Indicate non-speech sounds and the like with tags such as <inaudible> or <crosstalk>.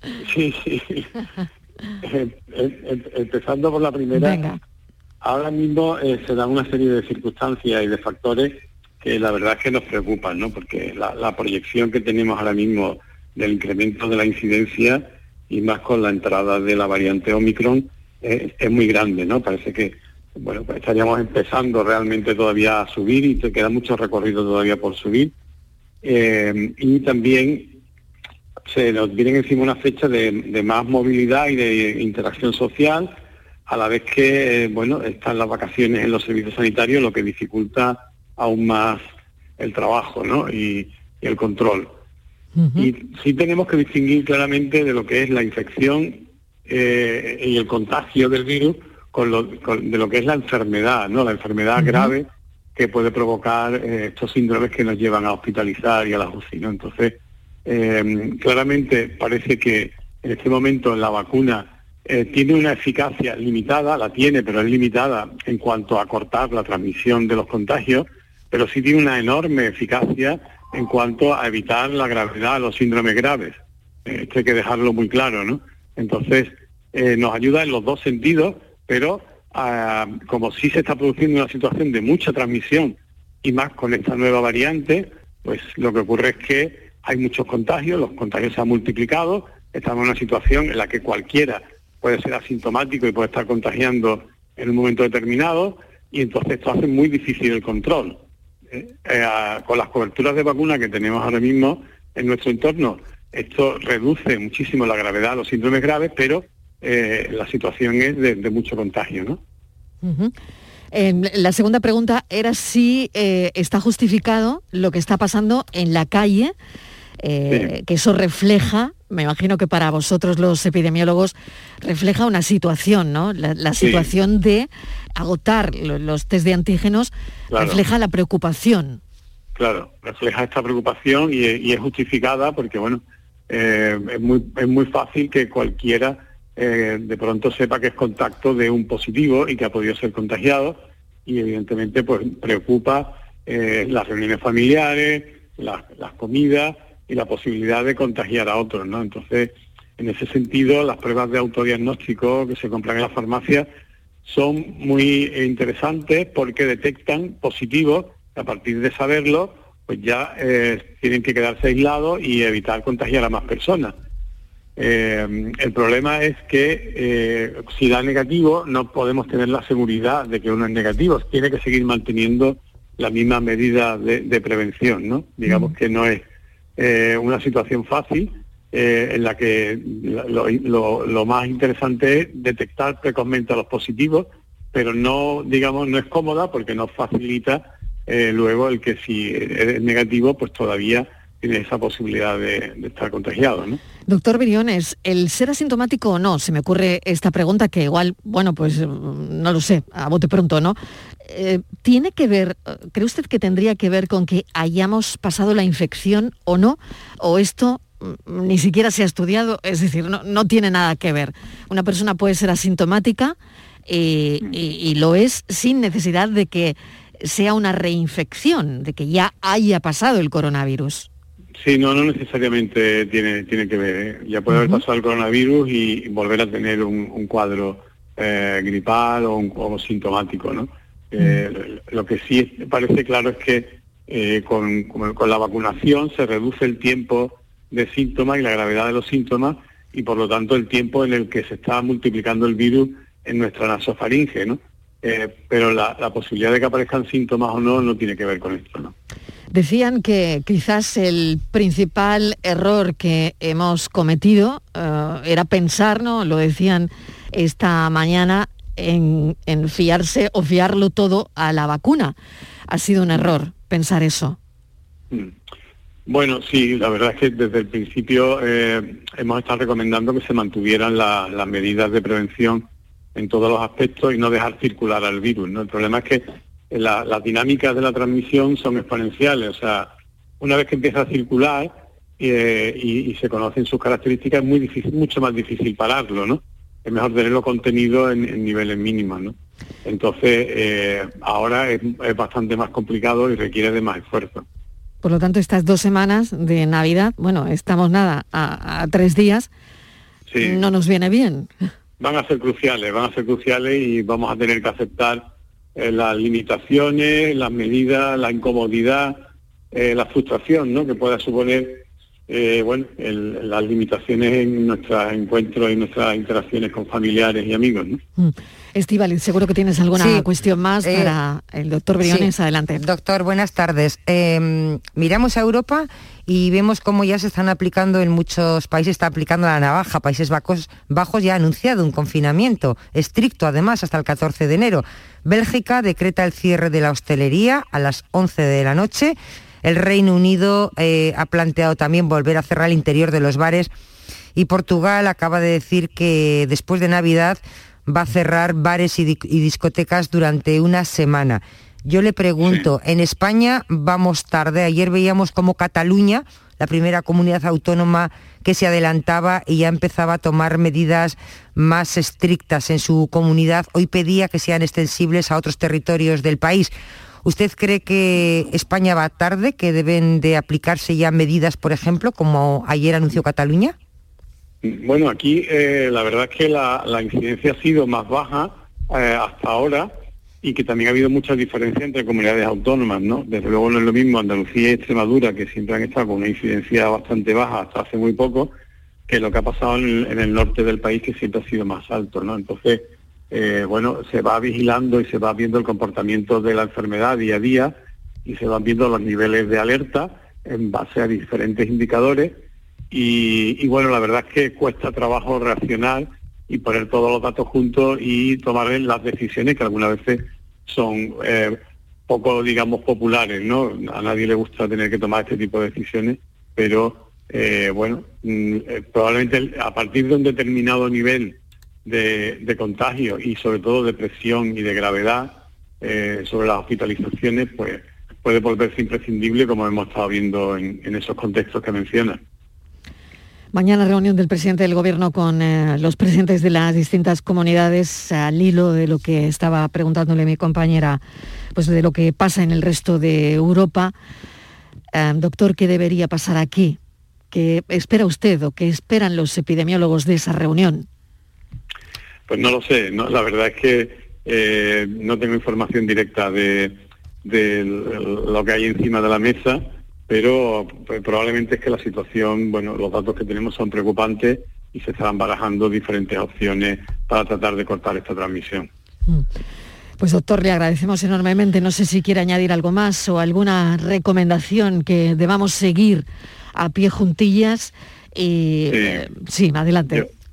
<laughs> Sí, sí. Eh, em- em- empezando por la primera, Venga. ahora mismo eh, se dan una serie de circunstancias y de factores que la verdad es que nos preocupan, ¿no? Porque la, proyección que tenemos ahora mismo del incremento de la incidencia y más con la entrada de la variante Omicron es muy grande, ¿no? Parece que bueno, pues estaríamos empezando realmente todavía a subir y te queda mucho recorrido todavía por subir. Eh, y también se nos vienen encima una fecha de, de más movilidad y de interacción social, a la vez que, eh, bueno, están las vacaciones en los servicios sanitarios, lo que dificulta aún más el trabajo, ¿no? Y, y el control. Y sí tenemos que distinguir claramente de lo que es la infección eh, y el contagio del virus con lo, con- de lo que es la enfermedad, ¿no? La enfermedad grave que puede provocar eh, estos síndromes que nos llevan a hospitalizar y a la UCI, ¿no? Entonces, eh, claramente parece que en este momento la vacuna eh, tiene una eficacia limitada, la tiene, pero es limitada en cuanto a cortar la transmisión de los contagios, pero sí tiene una enorme eficacia en cuanto a evitar la gravedad, los síndromes graves. Eh, Esto hay que dejarlo muy claro, ¿no? Entonces, eh, nos ayuda en los dos sentidos, pero ah, como sí se está produciendo una situación de mucha transmisión y más con esta nueva variante, pues lo que ocurre es que hay muchos contagios, los contagios se han multiplicado, estamos en una situación en la que cualquiera puede ser asintomático y puede estar contagiando en un momento determinado y entonces esto hace muy difícil el control. Eh, con las coberturas de vacuna que tenemos ahora mismo en nuestro entorno, esto reduce muchísimo la gravedad de los síndromes graves, pero eh, la situación es de, de mucho contagio, ¿no? Eh, la segunda pregunta era si eh, está justificado lo que está pasando en la calle, que eso refleja, me imagino que para vosotros los epidemiólogos, refleja una situación, ¿no? La, la Sí. situación de agotar lo- los test de antígenos Claro. refleja la preocupación. Claro, refleja esta preocupación y, y es justificada porque, bueno, eh, es, muy, es muy fácil que cualquiera eh, de pronto sepa que es contacto de un positivo y que ha podido ser contagiado y evidentemente pues preocupa eh, las reuniones familiares, las, las comidas y la posibilidad de contagiar a otros, ¿no? Entonces, en ese sentido, las pruebas de autodiagnóstico que se compran en las farmacias son muy interesantes porque detectan positivos, a partir de saberlo, pues ya eh, tienen que quedarse aislados y evitar contagiar a más personas. Eh, el problema es que eh, si da negativo no podemos tener la seguridad de que uno es negativo, tiene que seguir manteniendo la misma medida de, de prevención, ¿no? Digamos que no es eh, una situación fácil eh, en la que lo, lo- lo más interesante es detectar precozmente a los positivos, pero no, digamos, no es cómoda porque no facilita eh, luego el que si es negativo, pues todavía tiene esa posibilidad de, estar contagiado, ¿no? Doctor Briones, el ser asintomático o no, se me ocurre esta pregunta que igual, bueno, pues mm, no lo sé, a bote pronto, ¿no? Eh, ¿Tiene que ver, cree usted que tendría que ver con que hayamos pasado la infección o no? ¿O esto mm, ni siquiera se ha estudiado? Es decir, no, tiene nada que ver. Una persona puede ser asintomática eh, y lo es sin necesidad de que sea una reinfección, de que ya haya pasado el coronavirus. Sí, no, no necesariamente tiene, tiene que ver. ¿eh? Ya puede haber pasado el coronavirus y volver a tener un, un cuadro eh, gripal o, un, o sintomático, ¿no? Eh, Lo que sí parece claro es que eh, con, con- la vacunación se reduce el tiempo de síntomas y la gravedad de los síntomas y por lo tanto el tiempo en el que se está multiplicando el virus en nuestra nasofaringe, ¿no? Pero la, la posibilidad de que aparezcan síntomas o no no tiene que ver con esto, ¿no? Decían que quizás el principal error que hemos cometido eh, era pensar, ¿no? Lo decían esta mañana, en, fiarse o fiarlo todo a la vacuna. Ha sido un error pensar eso. Mm. Bueno, sí, la verdad es que desde el principio eh, hemos estado recomendando que se mantuvieran la- las medidas de prevención en todos los aspectos y no dejar circular al virus. ¿no? El problema es que la- las dinámicas de la transmisión son exponenciales. O sea, una vez que empieza a circular eh, y, y se conocen sus características, es muy difícil, mucho más difícil pararlo, ¿no? Es mejor tenerlo contenido en, en niveles mínimos, ¿no? Entonces, eh, ahora es, es bastante más complicado y requiere de más esfuerzo. Por lo tanto, estas dos semanas de Navidad, bueno, estamos nada, a, a tres días, Sí. no nos viene bien. van a ser cruciales, van a ser cruciales y vamos a tener que aceptar eh, las limitaciones, las medidas, la incomodidad, eh, la frustración ¿no? que pueda suponer eh, bueno, el- las limitaciones en nuestros encuentros y nuestras interacciones con familiares y amigos. ¿no? Estivali, seguro que tienes alguna Sí, cuestión más eh, para el doctor Briones. Sí. Adelante. Doctor, buenas tardes. Eh, miramos a Europa y vemos cómo ya se están aplicando en muchos países, está aplicando la navaja. Países Bajos, Bajos ya ha anunciado un confinamiento estricto, además, hasta el 14 de enero. Bélgica decreta el cierre de la hostelería a las 11 de la noche. El Reino Unido eh, ha planteado también volver a cerrar el interior de los bares y Portugal acaba de decir que después de Navidad va a cerrar bares y, di- y discotecas durante una semana. Yo le pregunto, en España vamos tarde. Ayer veíamos como Cataluña, la primera comunidad autónoma que se adelantaba y ya empezaba a tomar medidas más estrictas en su comunidad, hoy pedía que sean extensibles a otros territorios del país. ¿Usted cree que España va tarde, que deben de aplicarse ya medidas, por ejemplo, como ayer anunció Cataluña? Bueno, aquí eh, la verdad es que la, incidencia ha sido más baja eh, hasta ahora y que también ha habido muchas diferencias entre comunidades autónomas, ¿no? Desde luego no es lo mismo Andalucía y Extremadura, que siempre han estado con una incidencia bastante baja hasta hace muy poco, que lo que ha pasado en en el norte del país, que siempre ha sido más alto, ¿no? Entonces, eh, bueno, se va vigilando y se va viendo el comportamiento de la enfermedad día a día y se van viendo los niveles de alerta en base a diferentes indicadores y, y bueno, la verdad es que cuesta trabajo reaccionar y poner todos los datos juntos y tomar las decisiones que algunas veces son eh, poco, digamos, populares, ¿no? A nadie le gusta tener que tomar este tipo de decisiones, pero eh, bueno, mm, eh, probablemente a partir de un determinado nivel de, contagio y sobre todo de presión y de gravedad eh, sobre las hospitalizaciones, pues puede volverse imprescindible como hemos estado viendo en, en esos contextos que mencionas. Mañana reunión del presidente del gobierno con eh, los presidentes de las distintas comunidades al hilo de lo que estaba preguntándole mi compañera, pues de lo que pasa en el resto de Europa. Eh, doctor, ¿qué debería pasar aquí? ¿Qué espera usted o qué esperan los epidemiólogos de esa reunión? Pues no lo sé, ¿no? la verdad es que eh, no tengo información directa de, de lo que hay encima de la mesa, pero pues, probablemente es que la situación, bueno, los datos que tenemos son preocupantes y se están barajando diferentes opciones para tratar de cortar esta transmisión. Pues doctor, le agradecemos enormemente. No sé si quiere añadir algo más o alguna recomendación que debamos seguir a pie juntillas. Y, Sí. eh, sí, adelante. Yo,